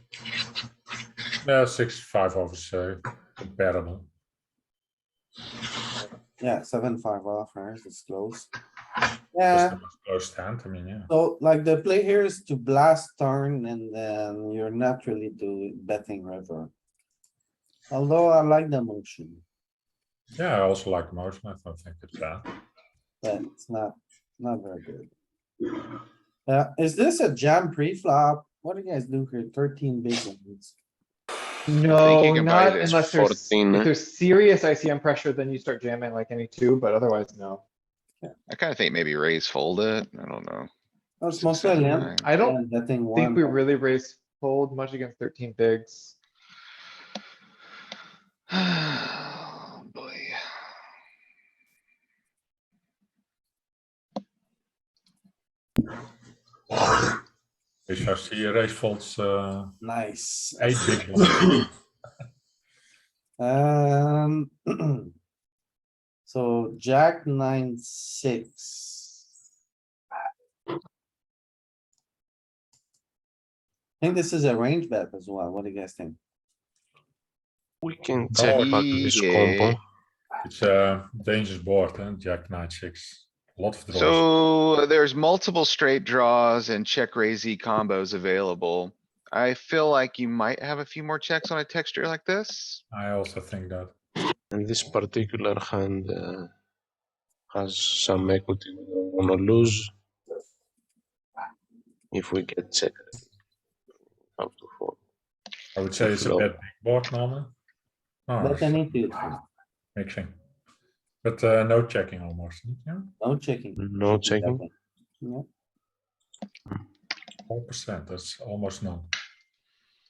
Yeah, six, five off is uh, comparable. Yeah, seven, five off, right? It's close. That's Yeah, the most close hand, I mean, yeah. so like the play here is to blast turn and then you're not really doing betting river. Although I like the motion, Yeah, I also like motion, I don't think it's bad. but it's not, not very good. Uh, is this a jam pre-flop? What do you guys do here? Thirteen big ones. thinking No, about not it as unless there's, 14, if eh? there's serious ICM pressure, then you start jamming like any two, but otherwise, no. I kinda think maybe raise fold it, I don't know. That's Six, Oh, mostly seven, limp. nine. I don't and Betting think we one. really raise fold much against thirteen bigs. oh, Boy, If I see a raise folds, uh, Nice. eight big ones. Um. So jack nine, six. I think this is a range bet as well. What do you guys think? We can check but this Yeah. combo. It's a dangerous board, and jack nine, six, a lot of draws. so there's multiple straight draws and check raise E combos available. I feel like you might have a few more checks on a texture like this. I also think that. And this particular hand uh, has some equity we don't wanna lose. If we get checked. Up to four. I would say it's a Well- bad big board normally. Oh, Bet it's any two, mixing. But uh, no checking almost, yeah, no checking. No checking, four percent, that's almost none.